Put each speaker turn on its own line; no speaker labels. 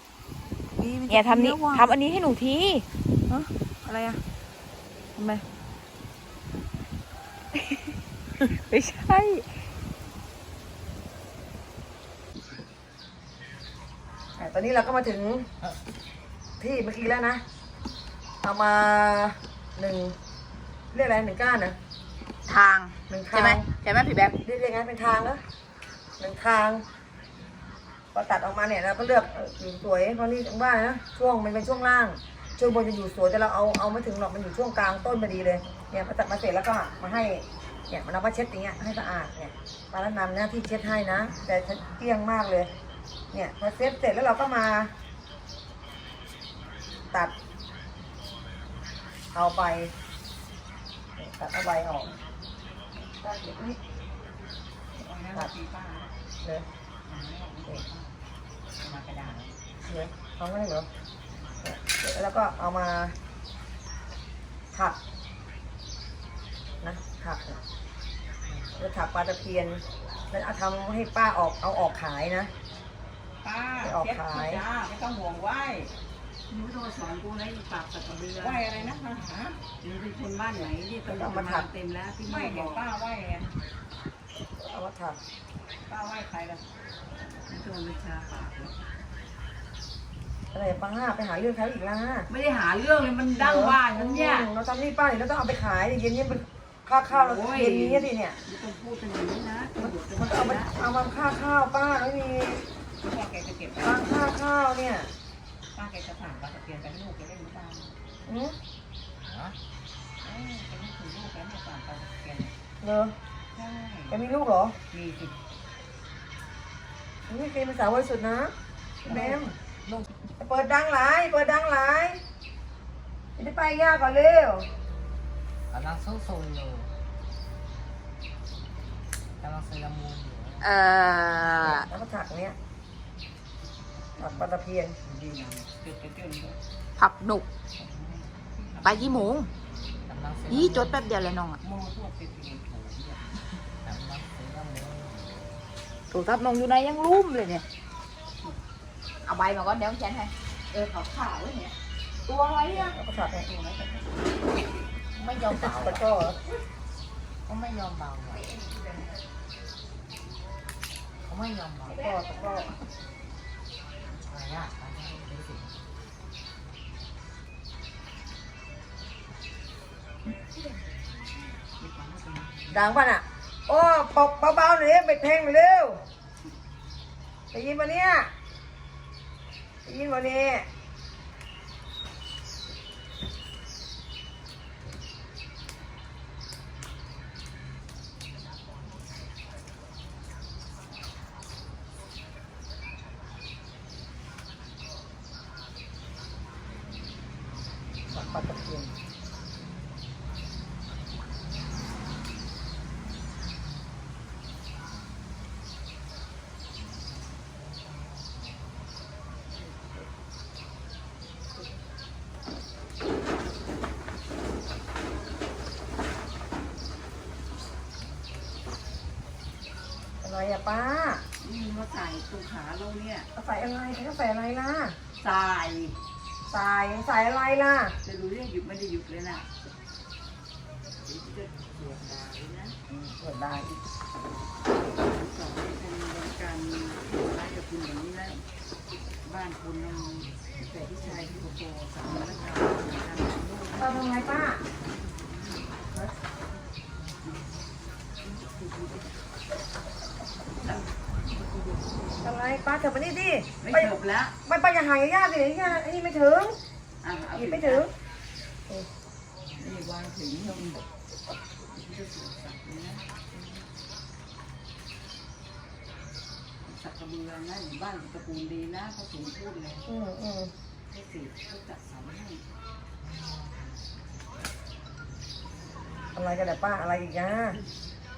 ดีมัจะ
เนี่ยทำนี้
พี้ว่ะ
ทำอันนี้ให้หนูที
อะไรอะทำไม
ไม่ใช่
อะตอนนี้เราก็มาถึงที่เมื่อกี้แล้วนะ เอามา หนึ่งเรียกอะไรหนึ่งก้านนะ
ทาง
หนึ่ง
ใช่
ทาง
ไหมใช่ไหมพี่แบม
เรียกยังไงเป็นทางนะหนึ่งทางพอตัดออกมาเนี่ยเราก็เลือกเอ่ออยู่สวยเพราะนี่ถึงว่านะช่วงมันเป็นช่วงล่าง ช่วงบนจะอยู่สวยแต่เราเอาเอาไม่ถึงหรอกมันอยู่ช่วงกลางต้นพอดีเลยเนี่ยพอตัดมาเสร็จแล้วก็มาให้เนี่ยมันเอามาเช็ดอย่างเงี้ยให้สะอาดเนี่ยปลาละนำหน้าที่เช็ดให้นะ แต่ฉันเกลี้ยงมากเลย เนี่ยพอเซ็ตเสร็จแล้วเราก็มา ตัด เอาไปเนี่ยตัดเอาใบออกตัดอย่างนี้ตัดเลยเนี่ยเอาไม่ได้เหรอเนี่ยเสร็จแล้วก็เอามาถักนะถักเนี่ยแล้วถักปลาตะเพียนแล้วเอาทำให้ป้าออกเอาออกขายนะ
ป้า
ไปออก
เช็ด
ขาย
จ้าไม่ต้องห่วงไหว
หนูโทรสอนกูนะอีปากสัตว์เรือ
ไหวอะไรนะมาหา
หนูเป็นคนบ้านไหนที่ตำรวจมาเต็มแล้วที่
ไม่
ไม่บ
เห็น
อก
ป้าไหวไง
เอามาถัก
ป้าไหวใครล่ะ
ไม่โดนวิชาปากเลย
อะไรป้าไปหาเรื่องเขาอีกแล้วฮะ
ไม่ได้หาเรื่องเลยมันดั้งว่าฉันเนี่ย
อืมเราทำนี่ป้าเนี่ยเราต้องเอาไปขายเย็นนี้มันค่าข้าวเรา
โอ้ย
เย็นนี้สิเนี่ย
ไม่ต้องพูดกันอย่างนี้นะตำรวจจะ
มัน
มา
เอามา
นะ
เอามาค่าข้าวป้าไม่มี
พ่อแกจะเก็บ
ตังค่าข้าวเนี่ย
ป้าแกจะสั่งปลาตะเพียนไปให้ลูกแกเล่นหรือเปล่า
อืม
ฮะเอ้ยแกไม่ถึงลูกแกไม่สั่งปลาตะเพียน
เหรอ
ใช่
แกมีลูกเหรอ
มีสิ
นี่แกเป็นสาวบริสุทธิ์นะแมมเปิดดังหลายเปิดดังหลายจะไปยากก่อนเร็ว
กำลังสู้ๆอยู่กำลังซื้อละมุนอยู่
เอ่อ
แล้วก็ถักเนี้ย ถักปลาตะเพียน
ดีนะจุดไปจุดเลย
ผักหนุก ไปกี่โมง
กำลังซื้อ
ยี่จดแป๊บเดียวเลยน้องอะ
โม่พวกติดเงินถูเนี่ย
กำลังซื้อละมุน
ถูกทับน้องอยู่ในยังรุ่มเลยเนี่ย เอาใบมาก่อนเดี๋ยวฉันให้ เออขาวขาวๆเนี่ย ตัวอะไรอะ
แล้วก็ถักเนี่ย
ไม่ยอมเบา
ตะกร้อเหรอ
เขาไม่ยอมเบาหรอกเขาไม่ยอมเบา
ตะกร้อตะกา
ยาทายาทได้สูง
ดังป่ะน่ะ โอ้ปกเบาๆหน่อยไปเพลงเร็วได้ยินปะเนี้ยได้ยินปะเนี้ย อะไรอะป้า
นี่มาใส่ตรงขาเราเนี่ย
เอาใส่อะไรเขาใส่อะไรล่ะ
ใส่
ใส่ใส่อะไรล่ะ
จะรู้เรื่องหยุดไม่ได้หยุดเลยนะเดี๋ยวจะเสียดายนะ
เปิดได้อีก
สอนให้เป็นวงการร้ายกับคุณอย่างนี้แล้วบ้านคุณนั่งแต่ที่ชายที่โกโก้สามแล้วกัน
ป้าทำไงป้าทำไงป้าเถอะมานี่ดิ
ไม่
ไป
จบแล้ว
ไปไปอย่าห่างญาติสิญาตินี่ไม่ถึง
อะเอา
หยิบไม่ถึง
นี่วางถึงลงจะเสียสักนะสักกระเบือนะอยู่บ้านตระกูลดีนะเขาถึงพูดเลย
อืมอืม
ให้สิเขาจัดสรรให้
อะไรกันเนี่ยป้าอะไรอีกนะ